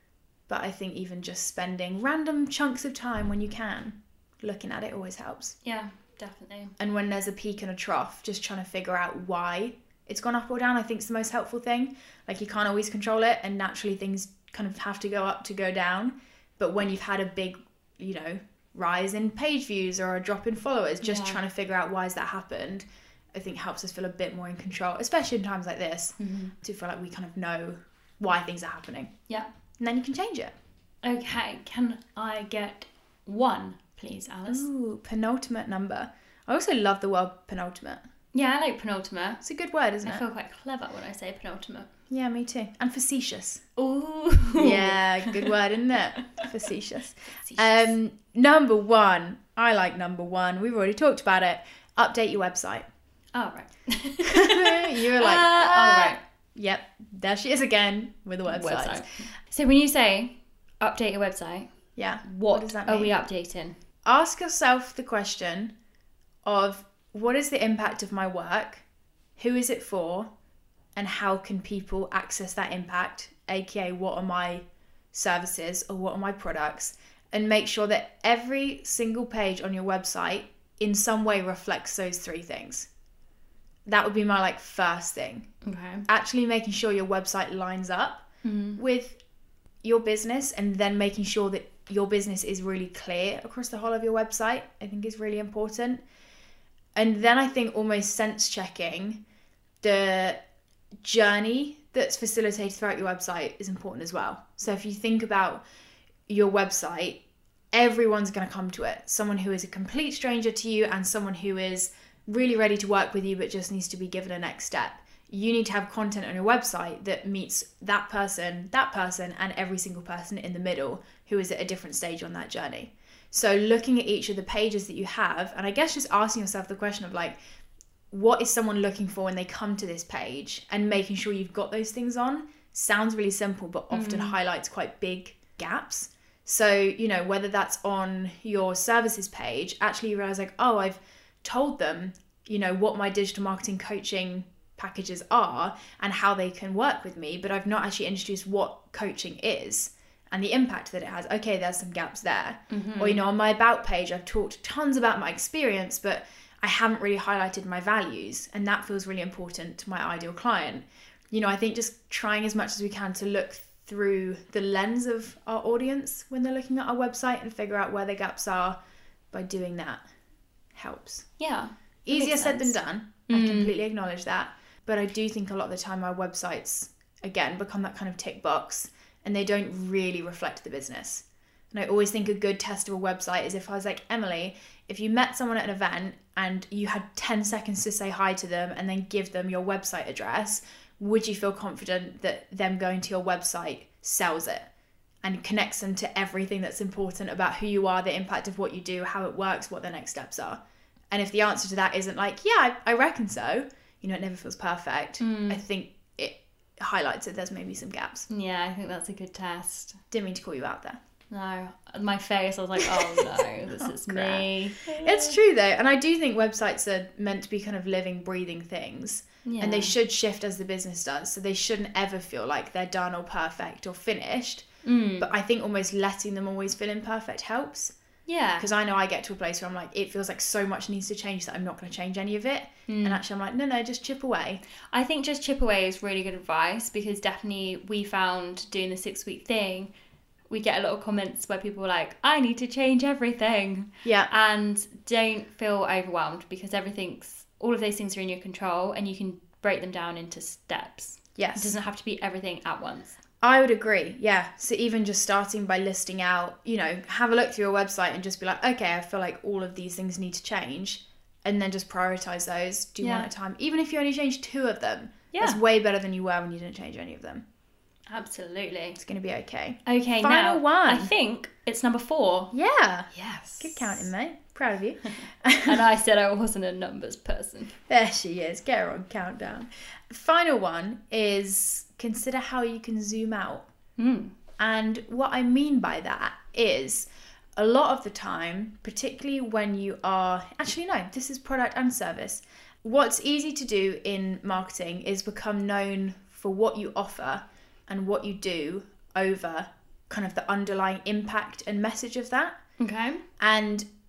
But I think even just spending random chunks of time when you can looking at it always helps. Yeah, definitely. And when there's a peak and a trough, just trying to figure out why it's gone up or down, I think is the most helpful thing. Like you can't always control it and naturally things kind of have to go up to go down. But when you've had a big, you know, rise in page views or a drop in followers, just Yeah. trying to figure out why has that happened, I think helps us feel a bit more in control, especially in times like this, mm-hmm. to feel like we kind of know why things are happening. Yeah. And then you can change it. Okay, can I get one, please, Alice? Ooh, penultimate number. I also love the word penultimate. Yeah, I like penultimate. It's a good word, isn't I it? I feel quite clever when I say penultimate. Yeah, me too. And facetious. Ooh. Yeah, good word, isn't it? Facetious. Um, number one. I like number one. We've already talked about it. Update your website. oh, right. you were like, Uh, all right. Yep, there she is again with the website. So when you say update your website, Yeah. what, does that are we updating? Ask yourself the question of what is the impact of my work? Who is it for? And how can people access that impact? AKA, what are my services or what are my products? And make sure that every single page on your website in some way reflects those three things. That would be my like first thing. Okay. Actually making sure your website lines up hmm. with your business and then making sure that your business is really clear across the whole of your website, I think is really important. And then I think almost sense checking the journey that's facilitated throughout your website is important as well. So if you think about your website, everyone's going to come to it. Someone who is a complete stranger to you and someone who is really ready to work with you but just needs to be given a next step. You need to have content on your website that meets that person, that person, and every single person in the middle who is at a different stage on that journey. So, looking at each of the pages that you have, and I guess just asking yourself the question of like, what is someone looking for when they come to this page and making sure you've got those things on sounds really simple but often mm. highlights quite big gaps. So you know whether that's on your services page actually you realize like oh i've told them you know what my digital marketing coaching packages are and how they can work with me but i've not actually introduced what coaching is and the impact that it has. Okay there's some gaps there. Or you mm-hmm. know on my about page i've talked tons about my experience but I haven't really highlighted my values, and that feels really important to my ideal client. You know, I think just trying as much as we can to look through the lens of our audience when they're looking at our website and figure out where the gaps are by doing that helps. Yeah. Easier said than done. I completely acknowledge that. But I do think a lot of the time our websites, again, become that kind of tick box and they don't really reflect the business. And I always think a good test of a website is if I was like, Emily, if you met someone at an event and you had 10 seconds to say hi to them and then give them your website address, would you feel confident that them going to your website sells it and connects them to everything that's important about who you are, the impact of what you do, how it works, what the next steps are? And if the answer to that isn't like, yeah, I, I reckon so, you know, it never feels perfect, hmm. I think it highlights that there's maybe some gaps. Yeah, I think that's a good test. Didn't mean to call you out there. No, my face, I was like, oh no, this is crap. me. It's true though, and I do think websites are meant to be kind of living, breathing things, Yeah. and they should shift as the business does. So they shouldn't ever feel like they're done or perfect or finished. Mm. But I think almost letting them always feel imperfect helps Yeah. because I know I get to a place where I'm like, it feels like so much needs to change that I'm not going to change any of it, Mm. and actually I'm like, no, no, just chip away. I think just chip away is really good advice because definitely we found doing the six week thing, we get a lot of comments where people are like, I need to change everything. Yeah, And don't feel overwhelmed because everything's, all of those things are in your control and you can break them down into steps. Yes. It doesn't have to be everything at once. I would agree. Yeah. So even just starting by listing out, you know, have a look through your website and just be like, okay, I feel like all of these things need to change, and then just prioritize those, do one Yeah. at a time. Even if you only change two of them, Yeah. that's way better than you were when you didn't change any of them. Absolutely. It's going to be okay. Okay, Final now one. I think it's number four. Yeah. Yes. Good counting, mate. Proud of you. and I said I wasn't a numbers person. There she is. Get her on countdown. Final one is consider how you can zoom out. Mm. And what I mean by that is a lot of the time, particularly when you are actually, no, this is product and service. What's easy to do in marketing is become known for what you offer and what you do over kind of the underlying impact and message of that. Okay. And